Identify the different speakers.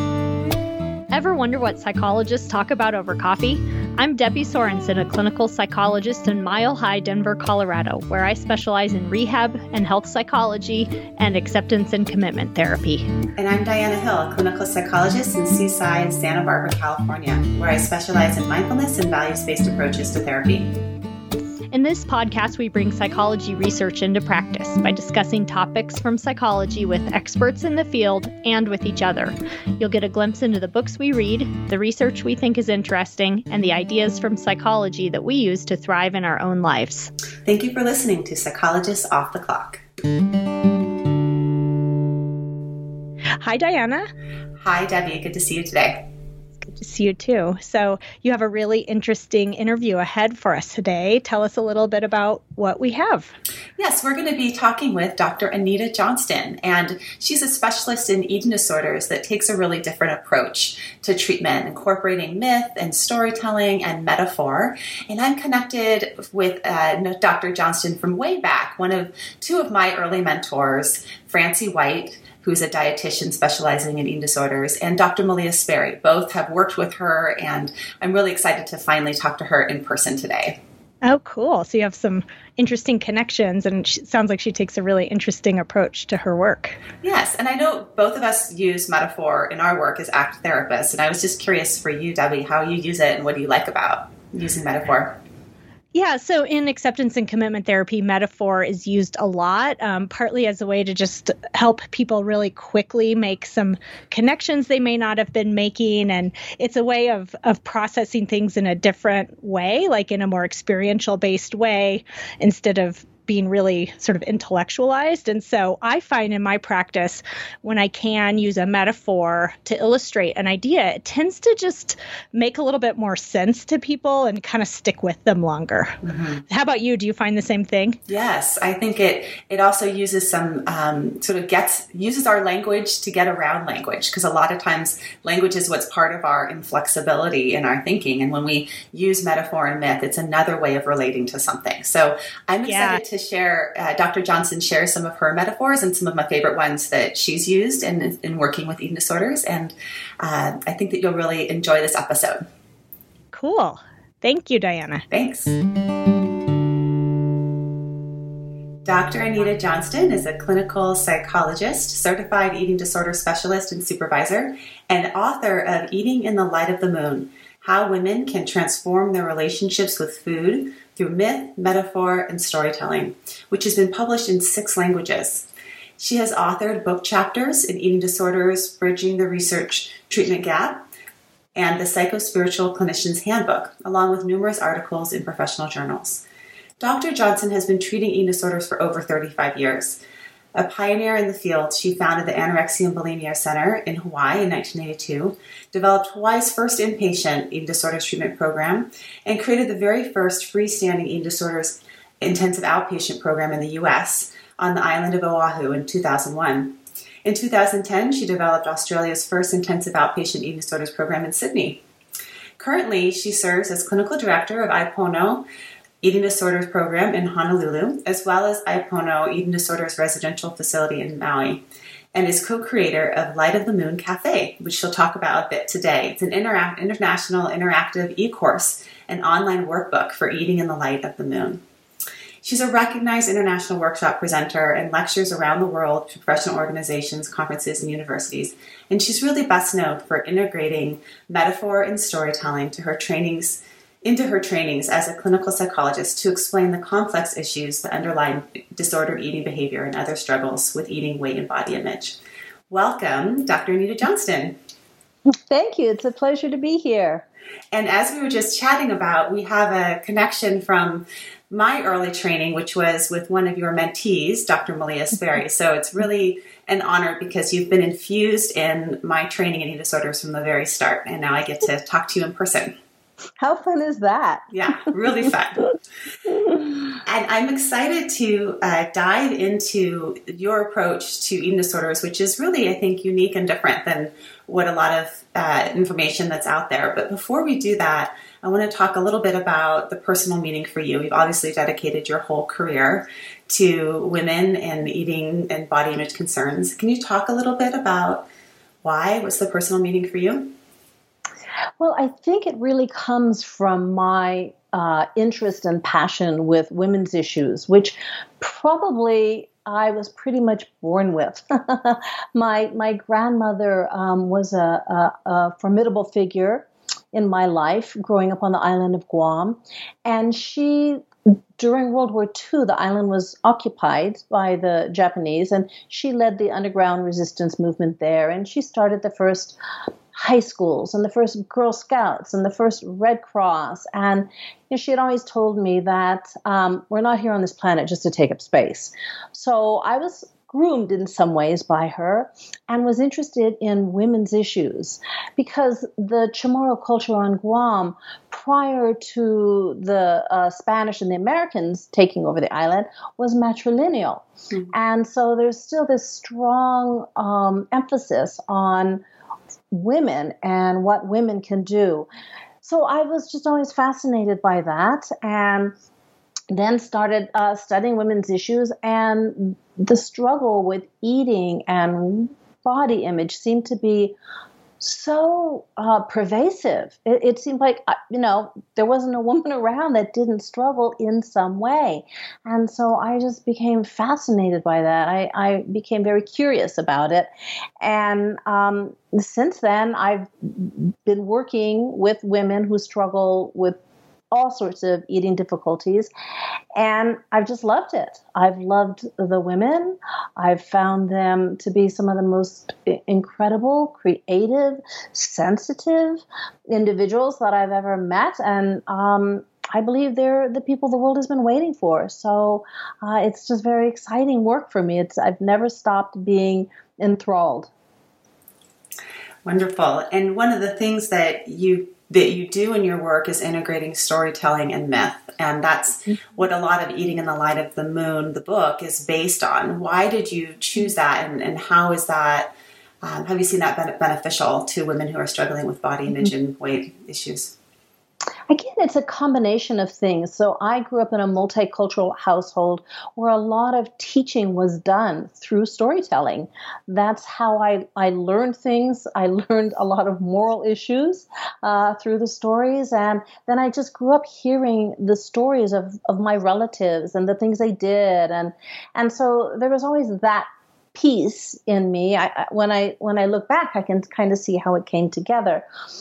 Speaker 1: Ever wonder what psychologists talk about over coffee? I'm Debbie Sorensen, a clinical psychologist in Mile High, Denver, Colorado, where I specialize in rehab and health psychology and acceptance and commitment therapy.
Speaker 2: And I'm Diana Hill, a clinical psychologist in Seaside, Santa Barbara, California, where I specialize in mindfulness and values based approaches to therapy.
Speaker 1: In this podcast, we bring psychology research into practice by discussing topics from psychology with experts in the field and with each other. You'll get a glimpse into the books we read, the research we think is interesting, and the ideas from psychology that we use to thrive in our own lives.
Speaker 2: Thank you for listening to Psychologists Off the Clock.
Speaker 1: Hi, Diana.
Speaker 2: Hi, Debbie. Good to see you today
Speaker 1: to see you too. So, you have a really interesting interview ahead for us today. Tell us a little bit about what we have.
Speaker 2: Yes, we're going to be talking with Dr. Anita Johnston, and she's a specialist in eating disorders that takes a really different approach to treatment, incorporating myth and storytelling and metaphor. And I'm connected with uh, Dr. Johnston from way back, one of two of my early mentors, Francie White who's a dietitian specializing in eating disorders, and Dr. Malia Sperry. Both have worked with her, and I'm really excited to finally talk to her in person today.
Speaker 1: Oh, cool. So you have some interesting connections, and it sounds like she takes a really interesting approach to her work.
Speaker 2: Yes, and I know both of us use metaphor in our work as act therapists, and I was just curious for you, Debbie, how you use it and what do you like about using metaphor?
Speaker 1: Yeah, so in acceptance and commitment therapy, metaphor is used a lot, um, partly as a way to just help people really quickly make some connections they may not have been making, and it's a way of of processing things in a different way, like in a more experiential based way, instead of being really sort of intellectualized. And so I find in my practice, when I can use a metaphor to illustrate an idea, it tends to just make a little bit more sense to people and kind of stick with them longer. Mm-hmm. How about you? Do you find the same thing?
Speaker 2: Yes, I think it it also uses some um, sort of gets uses our language to get around language because a lot of times language is what's part of our inflexibility in our thinking, and when we use metaphor and myth, it's another way of relating to something. So I'm excited yeah to share, uh, Dr. Johnston shares some of her metaphors and some of my favorite ones that she's used in, in working with eating disorders. And uh, I think that you'll really enjoy this episode.
Speaker 1: Cool. Thank you, Diana.
Speaker 2: Thanks. Dr. Anita Johnston is a clinical psychologist, certified eating disorder specialist and supervisor, and author of Eating in the Light of the Moon How Women Can Transform Their Relationships with Food through myth, metaphor, and storytelling, which has been published in six languages. She has authored book chapters in eating disorders, Bridging the Research Treatment Gap, and the Psychospiritual Clinician's Handbook, along with numerous articles in professional journals. Dr. Johnston has been treating eating disorders for over 35 years. A pioneer in the field, she founded the Anorexia and Bulimia Center in Hawaii in 1982, developed Hawaii's first inpatient eating disorders treatment program, and created the very first freestanding eating disorders intensive outpatient program in the U.S. on the island of Oahu in 2001. In 2010, she developed Australia's first intensive outpatient eating disorders program in Sydney. Currently, she serves as clinical director of Ai Pono Eating Disorders Program in Honolulu, as well as Ai Pono Eating Disorders Residential Facility in Maui, and is co creator of Light of the Moon Cafe, which she'll talk about a bit today. It's an international interactive e course, an online workbook for eating in the light of the moon. She's a recognized international workshop presenter and lectures around the world to professional organizations, conferences, and universities. And she's really best known for integrating metaphor and storytelling to her trainings into her trainings as a clinical psychologist to explain the complex issues that underlie disordered eating behavior and other struggles with eating, weight, and body image. Welcome, Dr. Anita Johnston.
Speaker 3: Thank you. It's a pleasure to be here.
Speaker 2: And as we were just chatting about, we have a connection from my early training, which was with one of your mentees, Dr. Malia Sperry. So it's really an honor because you've been infused in my training in eating disorders from the very start, and now I get to talk to you in person.
Speaker 3: How fun is that?
Speaker 2: Yeah, really fun. and I'm excited to uh, dive into your approach to eating disorders, which is really, I think, unique and different than what a lot of uh, information that's out there. But before we do that, I want to talk a little bit about the personal meaning for you. You've obviously dedicated your whole career to women and eating and body image concerns. Can you talk a little bit about why? What's the personal meaning for you?
Speaker 3: Well, I think it really comes from my uh, interest and passion with women's issues, which probably I was pretty much born with. my my grandmother um, was a, a, a, formidable figure in my life growing up on the island of Guam, and she. During World War II, the island was occupied by the Japanese, and she led the underground resistance movement there. And she started the first high schools and the first Girl Scouts and the first Red Cross. And you know, she had always told me that um, we're not here on this planet just to take up space. So I was groomed in some ways by her and was interested in women's issues because the Chamorro culture on Guam, prior to the uh, Spanish and the Americans taking over the island, was matrilineal. Mm-hmm. And so there's still this strong um, emphasis on women and what women can do. So I was just always fascinated by that and then started uh, studying women's issues and the struggle with eating and body image seemed to be so uh, pervasive. It, it, seemed like, uh, you know, there wasn't a woman around that didn't struggle in some way. And so I just became fascinated by that. I, I became very curious about it. And um, since then, I've been working with women who struggle with all sorts of eating difficulties. And I've just loved it. I've loved the women. I've found them to be some of the most incredible, creative, sensitive individuals that I've ever met. And um, I believe they're the people the world has been waiting for. So uh, it's just very exciting work for me. It's I've never stopped being enthralled.
Speaker 2: Wonderful. And one of the things that you that you do in your work is integrating storytelling and myth. And that's mm-hmm. what a lot of Eating in the Light of the Moon, the book, is based on. Why did you choose that? And, and how is that, um, have you seen that beneficial to women who are struggling with body image mm-hmm. and weight issues?
Speaker 3: Again, it's a combination of things. So I grew up in a multicultural household where a lot of teaching was done through storytelling. That's how I, I learned things. I learned a lot of moral issues uh, through the stories. And then I just grew up hearing the stories of, of my relatives and the things they did. And, and so there was always that piece in me. I, when I when I look back, I can kind of see how it came together.